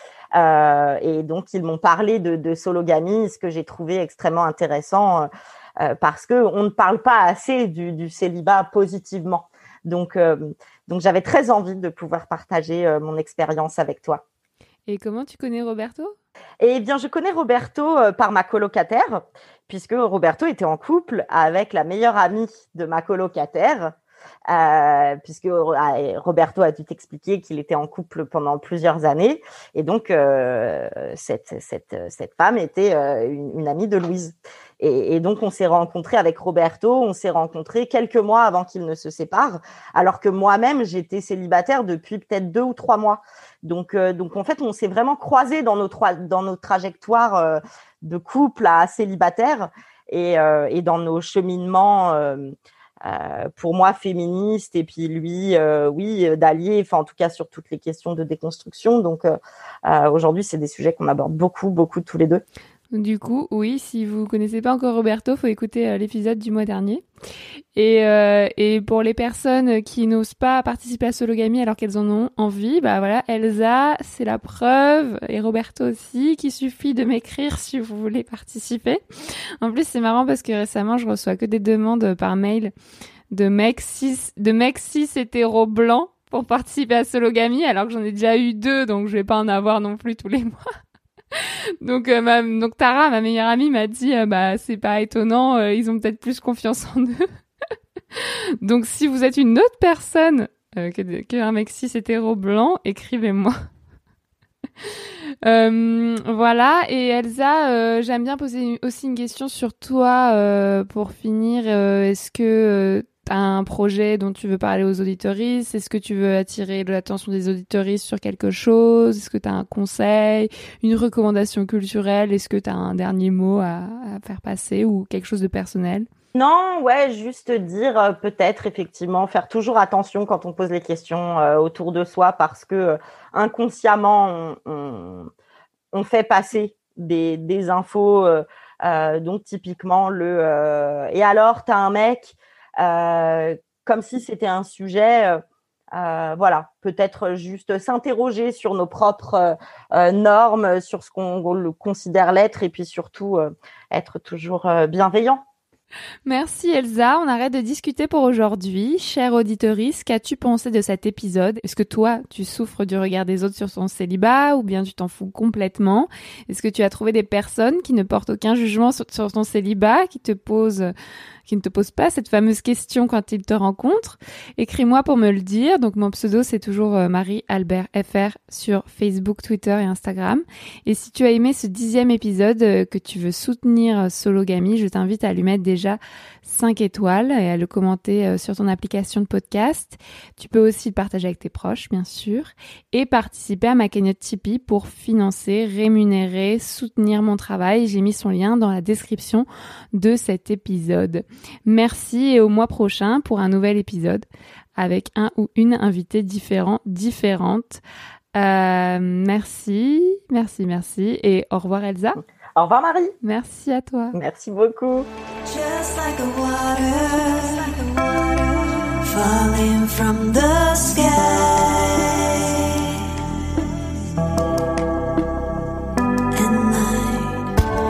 Euh, et donc ils m'ont parlé de, de Sologamy ce que j'ai trouvé extrêmement intéressant euh, euh, parce que on ne parle pas assez du, du célibat positivement. Donc euh, donc j'avais très envie de pouvoir partager euh, mon expérience avec toi. Et comment tu connais Roberto? Eh bien, je connais Roberto euh, par ma colocataire, puisque Roberto était en couple avec la meilleure amie de ma colocataire, euh, puisque euh, Roberto a dû t'expliquer qu'il était en couple pendant plusieurs années, et donc euh, cette, cette, cette femme était euh, une, une amie de Louise. Et, et donc, on s'est rencontrés avec Roberto, on s'est rencontrés quelques mois avant qu'il ne se sépare, alors que moi-même, j'étais célibataire depuis peut-être deux ou trois mois. Donc, euh, donc en fait, on s'est vraiment croisés dans nos, trois, dans nos trajectoires euh, de couple à célibataire et, euh, et dans nos cheminements, euh, euh, pour moi, féministes, et puis lui, euh, oui, d'allié, enfin en tout cas sur toutes les questions de déconstruction. Donc euh, euh, aujourd'hui, c'est des sujets qu'on aborde beaucoup, beaucoup tous les deux. Du coup, oui, si vous connaissez pas encore Roberto, faut écouter euh, l'épisode du mois dernier. Et, euh, et pour les personnes qui n'osent pas participer à Sologamy alors qu'elles en ont envie, bah voilà, Elsa, c'est la preuve, et Roberto aussi, qu'il suffit de m'écrire si vous voulez participer. En plus, c'est marrant parce que récemment, je reçois que des demandes par mail de mecs cis, de mecs cis hétéros blancs pour participer à Sologamy alors que j'en ai déjà eu deux, donc je vais pas en avoir non plus tous les mois. Donc, euh, donc Tara, ma meilleure amie, m'a dit euh, bah c'est pas étonnant, euh, ils ont peut-être plus confiance en eux. donc si vous êtes une autre personne euh, que qu'un mec cis hétéro blanc, écrivez-moi. Euh, voilà et Elsa, j'aime bien poser aussi une question sur toi pour finir. Est-ce que un projet dont tu veux parler aux auditoristes? Est-ce que tu veux attirer l'attention des auditoristes sur quelque chose? Est-ce que t'as un conseil, une recommandation culturelle? Est-ce que t'as un dernier mot à, faire passer ou quelque chose de personnel? Non, ouais, juste dire euh, peut-être effectivement faire toujours attention quand on pose les questions euh, autour de soi parce que euh, inconsciemment on, fait passer des, infos. donc typiquement le et alors t'as un mec? Comme si c'était un sujet. euh, euh, voilà, peut-être juste s'interroger sur nos propres euh, euh, normes, sur ce qu'on considère l'être, et puis surtout euh, être toujours euh, bienveillant. Merci Elsa, on arrête de discuter pour aujourd'hui. Chère auditorice, qu'as-tu pensé de cet épisode? Est-ce que toi, tu souffres du regard des autres sur ton célibat ou bien tu t'en fous complètement? Est-ce que tu as trouvé des personnes qui ne portent aucun jugement sur ton célibat, qui te posent qui ne te posent pas cette fameuse question quand ils te rencontrent Écris-moi pour me le dire. Donc mon pseudo c'est toujours euh, Marie Albert FR sur Facebook, Twitter et Instagram. Et si tu as aimé ce dixième épisode, euh, que tu veux soutenir euh, Sologamy, je t'invite à lui mettre déjà 5 étoiles et à le commenter euh, sur ton application de podcast. Tu peux aussi le partager avec tes proches, bien sûr, et participer à ma cagnotte Tipeee pour financer, rémunérer, soutenir mon travail. J'ai mis son lien dans la description de cet épisode. Merci et au mois prochain pour un nouvel épisode avec un ou une invitée différent, différente. Euh, merci, merci, merci et au revoir Elsa. Au revoir Marie. Merci à toi. Merci beaucoup. Just like a water falling from the sky.